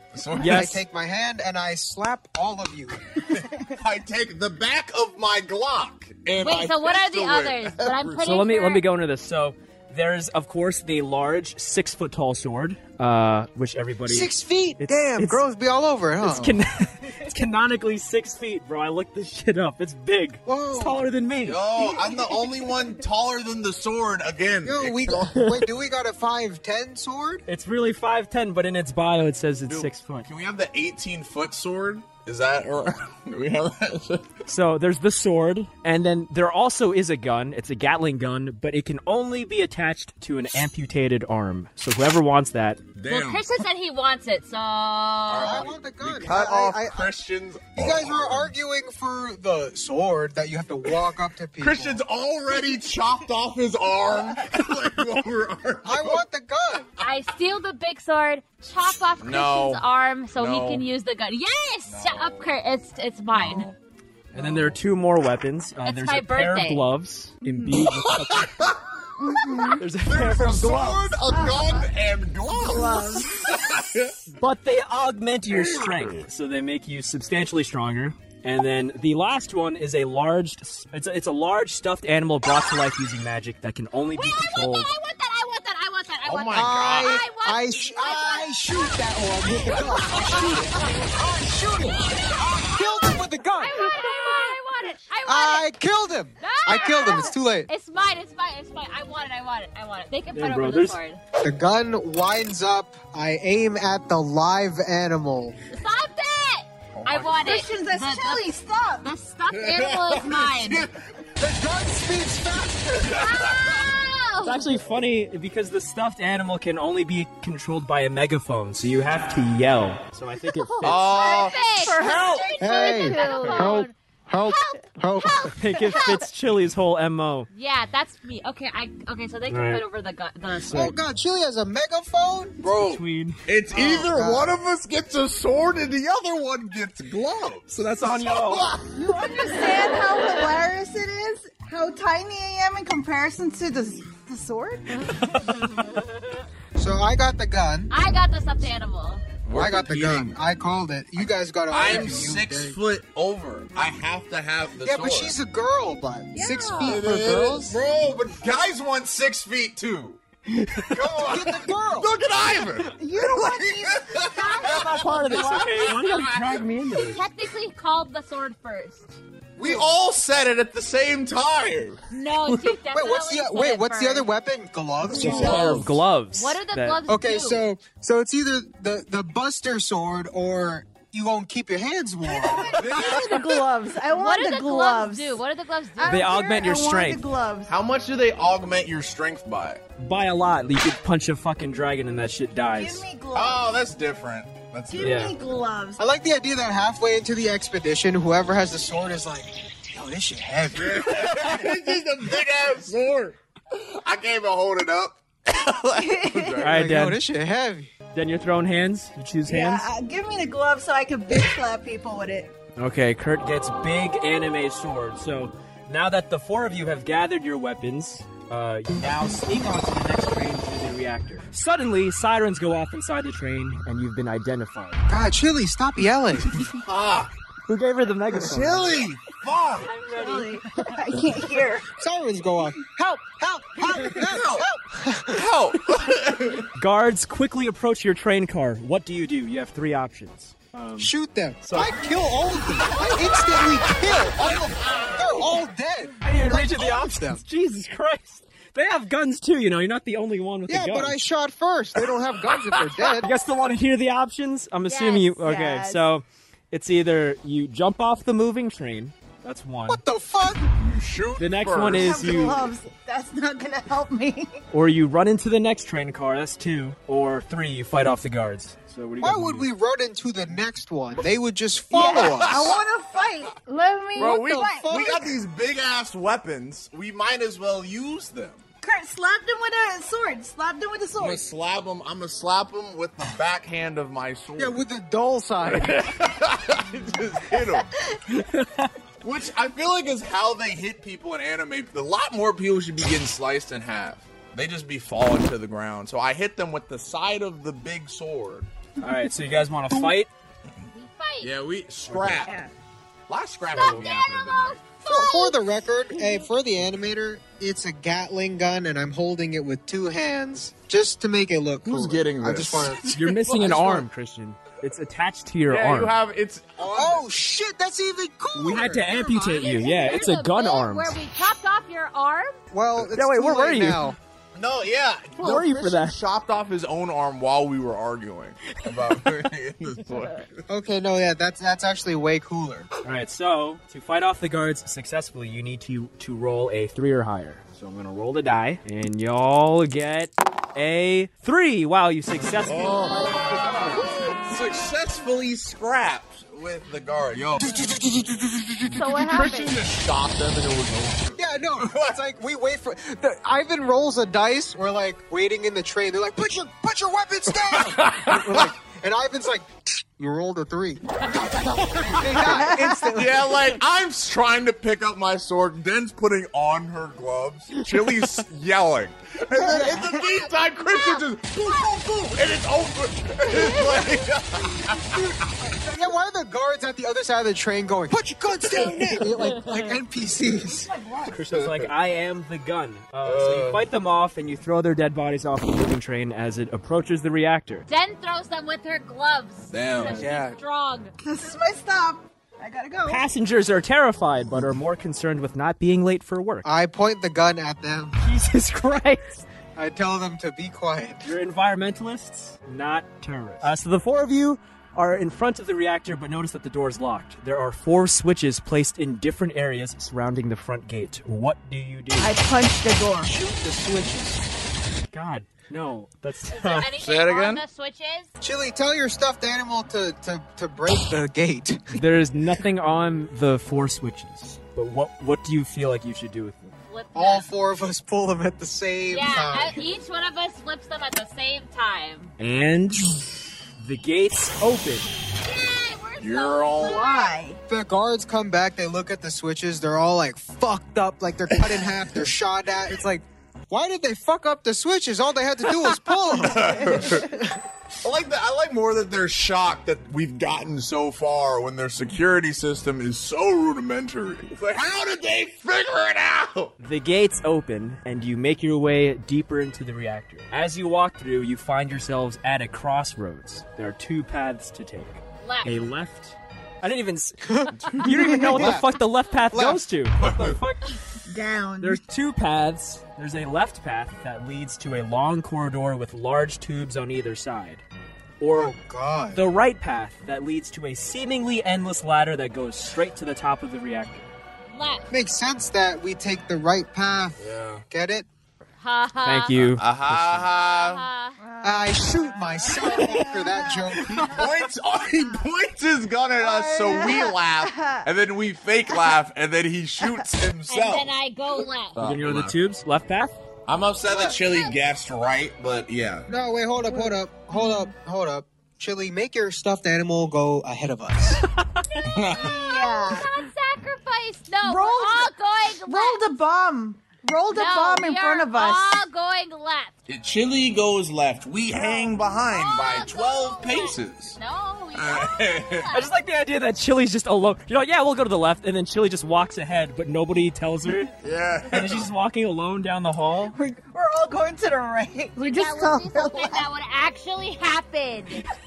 Sword- the. Yes. I take my hand and I slap all of you. I take the back of my Glock. And I Wait, so what are the pistol it. others? But I'm pretty So let me sure let me go into this. So there's of course the large six foot tall sword, uh, which everybody Six feet. It's- Damn, it's- girls be all over, it, huh? It's, can- it's canonically six feet, bro. I looked this shit up. It's big. Whoa. It's taller than me. Yo, I'm the only one taller than the sword again. Yo, we wait. Do we got a five ten sword? It's really five ten, but in its bio it says it's six foot. Can we have the 18 foot sword? Is that or do we have that? So there's the sword, and then there also is a gun. It's a Gatling gun, but it can only be attached to an amputated arm. So whoever wants that, Well, Damn. Christian said he wants it, so I want the gun. Cut I- off I- I- Christian's. you guys were arguing for the sword that you have to walk up to people. Christian's already chopped off his arm. like, while we're arguing. I want the gun. I steal the big sword, chop off Christian's No. arm so No. he can use the gun. Yes, shut up, Chris. It's it's mine. and then there are two more weapons. Uh, It's there's my a pair of birthday. gloves imbued. with- there's a pair a of gloves, sword, a gun, and gloves. but they augment your strength, so they make you substantially stronger. And then the last one is a large. It's a, it's a large stuffed animal brought to life using magic that can only be Wait, I controlled. want that! I want that! I want that! I want that! I Oh want my that! god. I want- I, sh- I shoot that one with the gun. I shoot it. I shoot it. I killed him with the gun. I want it! I want it! I want it! I killed him. I killed him. It's too late. It's mine, it's mine, it's mine. I want it, I want it, I want it. They can put Damn, over bro, the there's- sword. The gun winds up. I aim at the live animal. Stop that! Oh I want it. Christian, that's The- chili. Stop. The, the stuffed animal is mine. The gun speaks faster. It's Ow! actually funny because the stuffed animal can only be controlled by a megaphone, so you have to yell. So I think it fits. Oh, Perfect. For help! Hey, help, help, help. I think it fits Chili's whole mo. Yeah, that's me. Okay, I okay. So they can Right. put over the gu- the. Oh god, Chili has a megaphone? Bro, Between it's either Oh, God. one of us gets a sword and the other one gets gloves. so that's on y'all. You understand how hilarious it is? How tiny I am in comparison to the, the sword? So I got the gun. I got the stuffed animal. I got the gun. I called it. You guys got to I'm six foot over. I have to have the Yeah, sword. but she's a girl, but six Yeah. feet It for is, girls. Bro, but guys want six feet too. Come Get on. the girl. Look at Ivan. You don't want these. part of this, okay? Why do you gotta drag me into this? Technically called the sword first. We all said it at the same time. No, Duke definitely. Wait, what's the said wait? it What's the first. other weapon? Gloves. It's a pair of gloves. What are the that- gloves? Okay, do? so so it's either the the Buster sword or you won't keep your hands warm. the gloves. I want What do the, the gloves do? What do the gloves do? I don't They care, augment your I want strength. The gloves. How much do they augment your strength by? By a lot, you could punch a fucking dragon and that shit Give dies. me gloves. Oh, that's different. That's Give Yeah. me gloves. I like the idea that halfway into the expedition, whoever has the sword is like, yo, this shit heavy. it's just a big ass sword. I can't even hold it up. All right, Like, yo, Dan. this shit heavy. Then you're throwing hands. You choose Yeah, hands. uh, give me the gloves so I can bitch slap people with it. Okay, Kurt gets big anime sword. So now that the four of you have gathered your weapons, uh, you now sneak onto the next train through the reactor. Suddenly, sirens go off inside the train, and you've been identified. God, Chili, stop yelling. Who gave her the megaphone? Chili, Fuck. Really, I can't hear. sirens go off. Help! Help! Help! Help! Help. Guards quickly approach your train car. What do you do? You have three options. Shoot them. So- I kill all of them. I instantly kill all of them. They're all dead. I didn't Like, all of them. Jesus Christ! They have guns too. You know, you're not the only one with Yeah, a gun. but I shot first. They don't have guns if they're You dead. guys still want to hear the options? I'm assuming Yes, you. Okay, yes. so it's either you jump off the moving train. That's one. What the fuck? Shoot. The next first. one I is have you, gloves. That's not gonna help me. or you run into the next train car. That's two, or three. You fight off the guards. So what do you? Why guys would wanna we run into the next one? They would just follow Yeah, I us. want to fight. Let me Bro, we, fight. we got these big ass weapons. We might as well use them. Kurt, slap them with a sword. Slap them with a I'm sword. gonna slap them. I'm gonna slap them with the backhand of my sword. Yeah, with the dull side. just hit them. Which I feel like is how they hit people in anime. A lot more people should be getting sliced in half. They just be falling to the ground. So I hit them with the side of the big sword. do? All right, so you guys want to fight? fight. Yeah, we scrap. Yeah. A lot of scrap. Stuffed animal. For, for the record, hey, for the animator, it's a Gatling gun, and I'm holding it with two hands just to make it look cool. Who's getting I this? just want to. You're missing an arm, Christian. It's attached to your Yeah, arm. you have it's on. Oh shit, that's even cooler. we had to amputate you. Yeah, it's There's a gun bit arm. Where we chopped off your arm. Well, it's Yeah, wait, too where were late you? Now. No, yeah. Where were you for that? Chopped off his own arm while we were arguing about this sword. Okay, no, yeah, that's that's actually way cooler. All right, so to fight off the guards successfully, you need to to roll a three or higher. So I'm gonna roll the die, and y'all get a three. Wow, you successfully. Successfully scrapped with the guard. Yo, So Christian what happened? just shot them and it was over. Yeah, no, it's like we wait for the, Ivan rolls a dice. We're like waiting in the train. They're like, put your put your weapons down. We're like- and Ivan's like, you rolled a three. they die instantly. Yeah, like I'm s- trying to pick up my sword. Den's putting on her gloves. Chili's yelling. And then in the meantime, Christian just boom, boom, boom, and it's over. It's like, Yeah, why are the guards at the other side of the train going, put your guns down now? like, like NPCs. Christian's like, I am the gun. Uh, so you fight them off, and you throw their dead bodies off the moving train as it approaches the reactor. Jen throws them with her gloves. Damn. So she's Yeah. Strong. This is my stop. I gotta go. Passengers are terrified, but are more concerned with not being late for work. I point the gun at them. Jesus Christ! I tell them to be quiet. You're environmentalists, not terrorists. Uh, so the four of you are in front of the reactor, but notice that the door is locked. There are four switches placed in different areas surrounding the front gate. What do you do? I punched the door. The switches. God, no. That's uh, there anything Say that on again? the switches? Chili, tell your stuffed animal to, to, to break the gate. there is nothing on the four switches. But what what do you feel like you should do with them? Flip All them. four of us pull them at the same Yeah, time. I- each one of us flips them at the same time. And the gates open. Yay, we're You're so all- close. Why? The guards come back, they look at the switches, they're all like fucked up, like they're cut in half, they're shot at. It's like, why did they fuck up the switches? All they had to do was pull them. I like that. I like more that they're shocked that we've gotten so far when their security system is so rudimentary. It's like, how did they figure it out? The gates open, and you make your way deeper into the reactor. As you walk through, you find yourselves at a crossroads. There are two paths to take Left. a left. I didn't even. s- you don't even know what the fuck the left path goes to. What the fuck? Down. There's two paths. There's a left path that leads to a long corridor with large tubes on either side. Or God. the right path that leads to a seemingly endless ladder that goes straight to the top of the reactor. Left. Makes sense that we take the right path. Yeah. Get it? Ha ha. Thank you. Aha. ha. ha. I shoot myself after that joke. Points, he points his gun at us, so we laugh, and then we fake laugh, and then he shoots And himself. then I go left. You're Uh, gonna go to the tubes? Left path? I'm upset that Chili guessed right, but yeah. No, wait, hold up, hold up, hold up, hold up. Chili, make your stuffed animal go ahead of us. yeah. Not sacrifice. Roll No, we're all going left. Roll the bomb. Roll the no, bomb in we front are of us. All going left. Chili goes left. We hang behind by All 12 going left. paces. No, we are. I just like the idea that Chili's just alone. You know, yeah, we'll go to the left, and then Chili just walks ahead, but nobody tells her. and Yeah. then she's just walking alone down the hall. We're, we're all going to the right. We That would be something that would actually happen.